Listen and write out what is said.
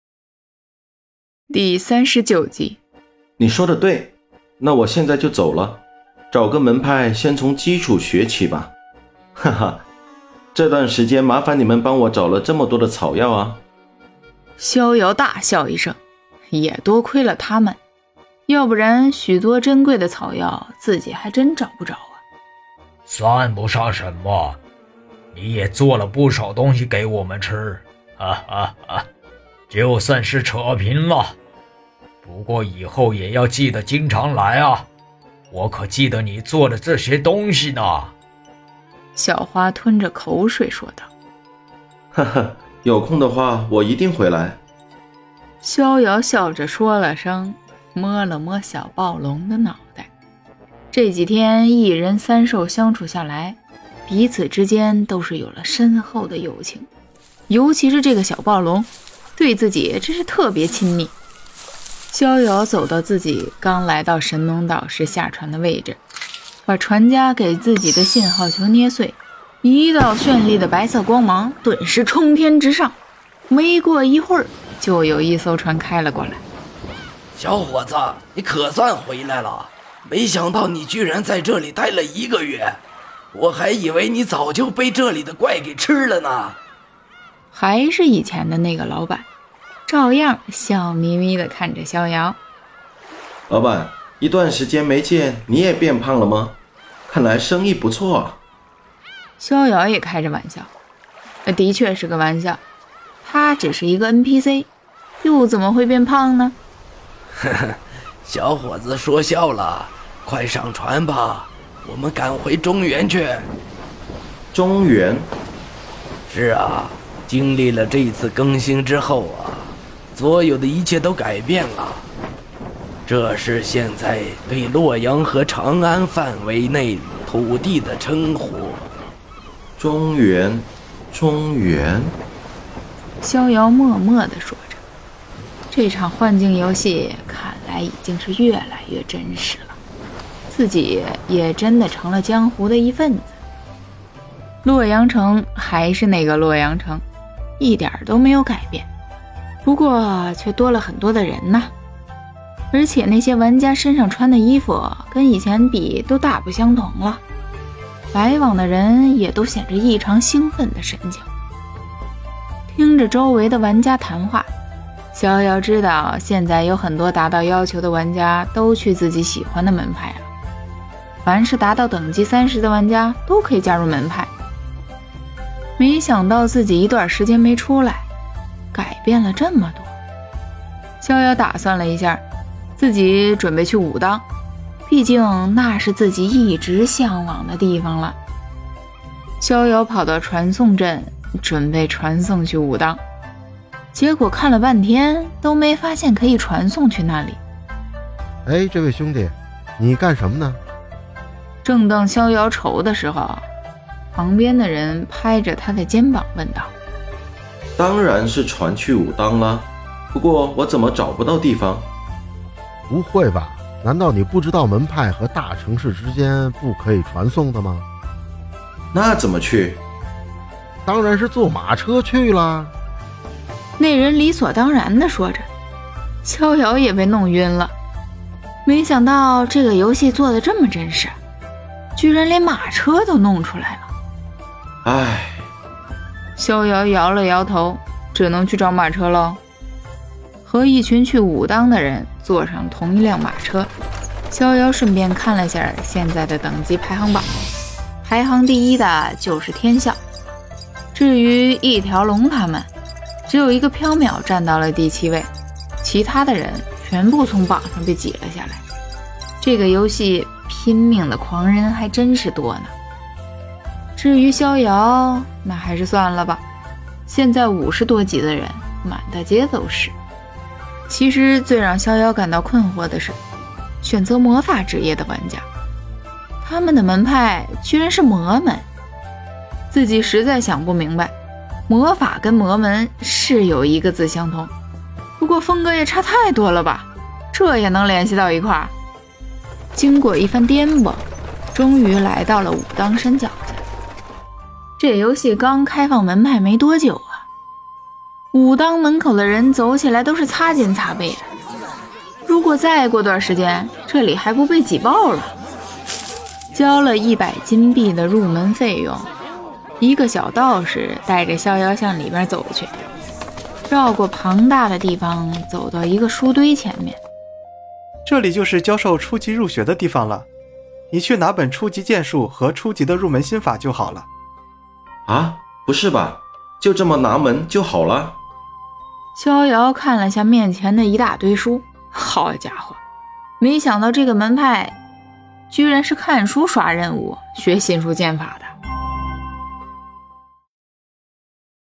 第三十九集，你说的对，那我现在就走了，找个门派先从基础学起吧。哈哈，这段时间麻烦你们帮我找了这么多的草药啊！逍遥大笑一声。也多亏了他们，要不然许多珍贵的草药自己还真找不着啊。算不上什么，你也做了不少东西给我们吃，哈哈哈，就算是扯平了。不过以后也要记得经常来啊，我可记得你做的这些东西呢。小花吞着口水说道：“哈哈，有空的话我一定回来。”逍遥笑着说了声，摸了摸小暴龙的脑袋。这几天一人三兽相处下来，彼此之间都是有了深厚的友情。尤其是这个小暴龙，对自己真是特别亲密。逍遥走到自己刚来到神农岛时下船的位置，把船家给自己的信号球捏碎，一道绚丽的白色光芒顿时冲天直上。没过一会儿。就有一艘船开了过来，小伙子，你可算回来了！没想到你居然在这里待了一个月，我还以为你早就被这里的怪给吃了呢。还是以前的那个老板，照样笑眯眯地看着逍遥。老板，一段时间没见，你也变胖了吗？看来生意不错啊。逍遥也开着玩笑，的确是个玩笑。他只是一个 NPC，又怎么会变胖呢？呵呵，小伙子说笑了，快上船吧，我们赶回中原去。中原？是啊，经历了这次更新之后啊，所有的一切都改变了。这是现在对洛阳和长安范围内土地的称呼。中原，中原。逍遥默默地说着：“这场幻境游戏看来已经是越来越真实了，自己也真的成了江湖的一份子。洛阳城还是那个洛阳城，一点都没有改变，不过却多了很多的人呐。而且那些玩家身上穿的衣服跟以前比都大不相同了，来往的人也都显着异常兴奋的神情。”听着周围的玩家谈话，逍遥知道现在有很多达到要求的玩家都去自己喜欢的门派了。凡是达到等级三十的玩家都可以加入门派。没想到自己一段时间没出来，改变了这么多。逍遥打算了一下，自己准备去武当，毕竟那是自己一直向往的地方了。逍遥跑到传送阵。准备传送去武当，结果看了半天都没发现可以传送去那里。哎，这位兄弟，你干什么呢？正当逍遥愁的时候，旁边的人拍着他的肩膀问道：“当然是传去武当了，不过我怎么找不到地方？”不会吧？难道你不知道门派和大城市之间不可以传送的吗？那怎么去？当然是坐马车去了。那人理所当然的说着，逍遥也被弄晕了。没想到这个游戏做的这么真实，居然连马车都弄出来了。唉，逍遥摇了摇头，只能去找马车喽。和一群去武当的人坐上同一辆马车，逍遥顺便看了下现在的等级排行榜，排行第一的就是天啸。至于一条龙他们，只有一个缥缈站到了第七位，其他的人全部从榜上被挤了下来。这个游戏拼命的狂人还真是多呢。至于逍遥，那还是算了吧。现在五十多级的人满大街都是。其实最让逍遥感到困惑的是，选择魔法职业的玩家，他们的门派居然是魔门。自己实在想不明白，魔法跟魔门是有一个字相同，不过风格也差太多了吧？这也能联系到一块儿？经过一番颠簸，终于来到了武当山脚下。这游戏刚开放门派没多久啊，武当门口的人走起来都是擦肩擦背的。如果再过段时间，这里还不被挤爆了？交了一百金币的入门费用，一个小道士带着逍遥向里边走去，绕过庞大的地方，走到一个书堆前面。这里就是教授初级入学的地方了，你去拿本初级剑术和初级的入门心法就好了。啊，不是吧？就这么拿门就好了？逍遥看了下面前的一大堆书，好家伙，没想到这个门派居然是看书刷任务、学心术剑法的。